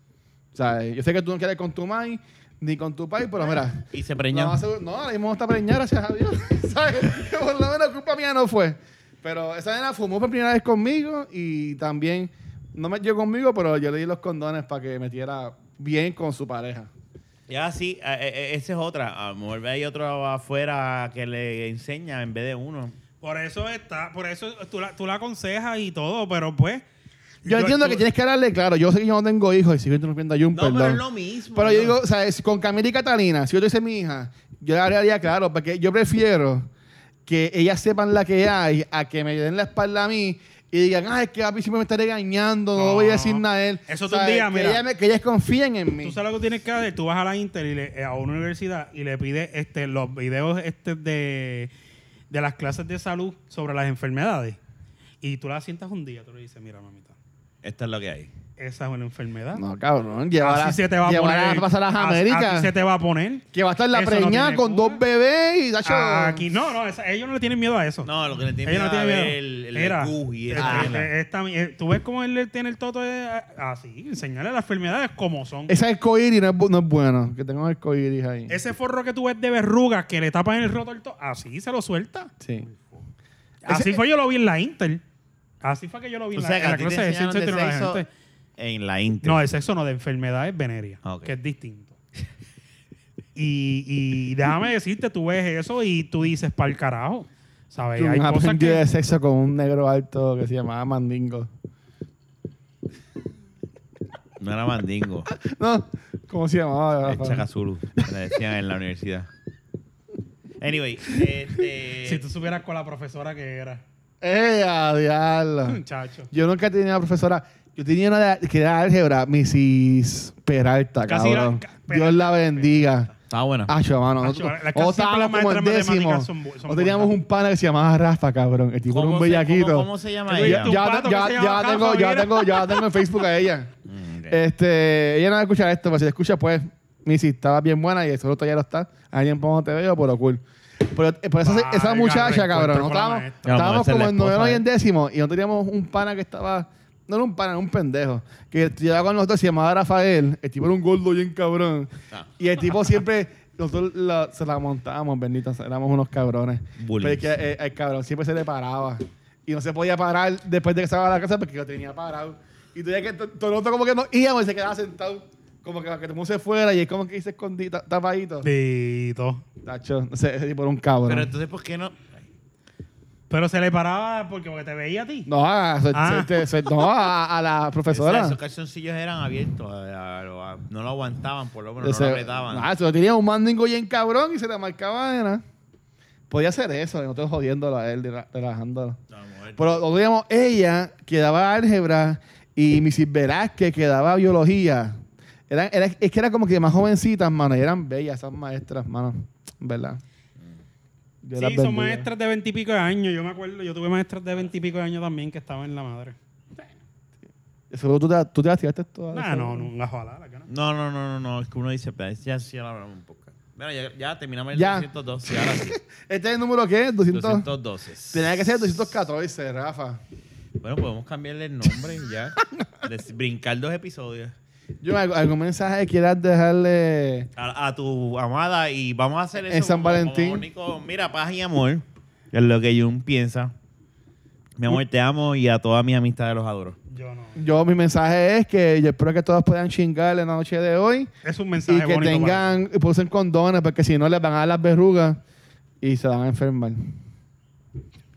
¿Sabes? Yo sé que tú no quieres con tu mami ni con tu papi, pero mira. Y se No, preñó. aseguro- no, ahora mismo no está preñada, gracias a Dios. ¿Sabes? Que Por lo menos culpa mía no fue. Pero esa nena fumó por primera vez conmigo y también no me dio conmigo, pero yo le di los condones para que metiera bien con su pareja. Ya sí, eh, eh, esa es otra. A lo mejor hay otro afuera que le enseña en vez de uno. Por eso está, por eso tú la, tú la aconsejas y todo, pero pues Yo entiendo tú- que tienes que darle, claro, yo sé que yo no tengo hijos y sigo interrumpiendo a Jun, No, perdón. pero es lo mismo. Pero ¿no? yo digo, o sea, es- con Camila y Catalina, si yo tuviese mi hija, yo le hablaría claro, porque yo prefiero que ellas sepan la que hay a que me den la espalda a mí y digan, ah, es que papi siempre me está regañando, no, No. voy a decir nada a él. Eso tú tú un día, que mira. ellas me- que ellas confíen en mí. Tú sabes lo que tienes que hacer. Tú vas a la Inter y le- eh, a una universidad y le pides este, los videos este de, de las clases de salud sobre las enfermedades. Y tú la sientas un día, tú le dices, mira, mamita, Esto es lo que hay. esa es una enfermedad. No, cabrón, llevar así se te va a poner. a pasar las as- Américas. así se te va a poner. Que va a estar la Eso no preñada tiene con cura. dos bebés y tacho. Aquí, no, no, esa- ellos no le tienen miedo a eso. No, lo que le tiene Ellos no miedo a tienen miedo. ver el, el Era, gu y eh, esa eh, mierda. eh, esta mi- eh, tú ves cómo él le tiene el toto eh, así, enseñarle las enfermedades como son. Esa escoiris no es, bu- no es bueno, que tengan escoiris ahí. Ese forro que tú ves de verrugas que le tapan el roto al to- así se lo suelta. Sí. Así Ese- fue yo lo vi en la Inter. Así fue que yo lo vi O en la, sea, que en la a ti te clase de enseñaron ciencia de y tecnología. sexo en la Inter. No, de sexo no, de enfermedades venéreas, Ah, Ok. que es distinto. y, y déjame decirte, tú ves eso y tú dices, para el carajo. ¿Sabes? Yo Hay cosas aprendí de que... sexo con un negro alto que se llamaba Mandingo. No era mandingo. No, ¿cómo se llamaba? Es Chacazulu. Le decían en la universidad. Anyway, este. Si tú supieras con la profesora que era. ¡Eh, a Ah. diablo! Muchacho. Yo nunca tenía una profesora. Yo tenía una de- que era álgebra, Mrs. Peralta, Casi era- cabrón. ca- Peralta, Dios la bendiga. Estaba buena. Ah, mano. Acho, nosotros- las casi siempre O las estábamos como maestras en de matemáticas décimo. son bu- son O teníamos buenas. un pana que se llamaba Rafa, cabrón. El tipo era un bellaquito. ¿Cómo, cómo se llama Oye, ella? tú- ya, pato que ya- se ya llama Rafa, tengo, ya mira. tengo, ya tengo en Facebook a ella. Mm, Eh, ok. Este, ella no va a escuchar esto, pero si la escucha, pues, Missy, estaba bien buena y el solo todavía lo está. Ahí en Pomo te veo, pero cool. Pero, eh, pero esa, Valga, esa muchacha, reencuentro cabrón, ¿no? con la estábamos, maestra. estábamos Vamos a hacer como la en noveno esposa, y eh. en décimo y no teníamos un pana que estaba. No era un pana, era un pendejo. Que estudiaba con nosotros, se llamaba Rafael. El tipo era un gordo bien cabrón. Ah. Y el tipo siempre. Nosotros la- se la montábamos, bendito. Éramos unos cabrones. Bullies. Pero es que eh, el cabrón siempre se le paraba. Y no se podía parar después de que estaba a la casa porque lo tenía parado. Y tenía que. to- Todos nosotros como que nos íbamos y se quedaba sentado. Como que para que todo el mundo se fuera y él como que se escondía ta- tapadito. Dito. Tacho, no sé, ese tipo era un cabrón. Pero entonces, ¿por qué no? Pero se le paraba porque, porque te veía a ti. No, a, se- Ah. se- se- no, a, a la Pues O sea, profesora. esos calzoncillos eran abiertos. a- a- a- no lo aguantaban, por lo menos. Ese- no lo apretaban. Ah, se lo tenía un mandingo bien cabrón y se le marcaba. Era. Podía hacer eso, no estoy jodiéndolo a él, rela- relajándolo. No, mujer. Pero lo digamos, ella que daba álgebra y Mrs. Velázquez que daba biología. Eran, era, es que eran como que más jovencitas, mano. Y eran bellas esas maestras, mano. En ¿Verdad? Yo las Sí, bendiga. son maestras de veintipico de años. Yo me acuerdo, yo tuve maestras de veintipico de años también que estaban en la madre. Seguro tú te, tú te las tiraste todas. Nah, no, nunca ojalá, la que no. no, no, no, no, no. Es que uno dice, "Pues, ya sí, ya lo hablamos un poco. Bueno, ya, ya terminamos el Ya. 212. sí, ahora sí. ¿Este es el número qué? 200. 212. Tenía que ser 214, Rafa. Bueno, podemos cambiarle el nombre y ya. Des- brincar dos episodios. Yo, ¿alg- ¿algún mensaje quieras dejarle? A, a tu amada y vamos a hacer eso. En San como- como Valentín. único- mira, paz y amor. Es lo que Jun piensa. Mi amor, te amo y a todas mis amistades los adoro. Yo no. Yo, mi mensaje es que yo espero que todos puedan chingar en la noche de hoy Es un mensaje y que bonito. para tengan, y usen condones, porque si no les van a dar las verrugas y se van a enfermar.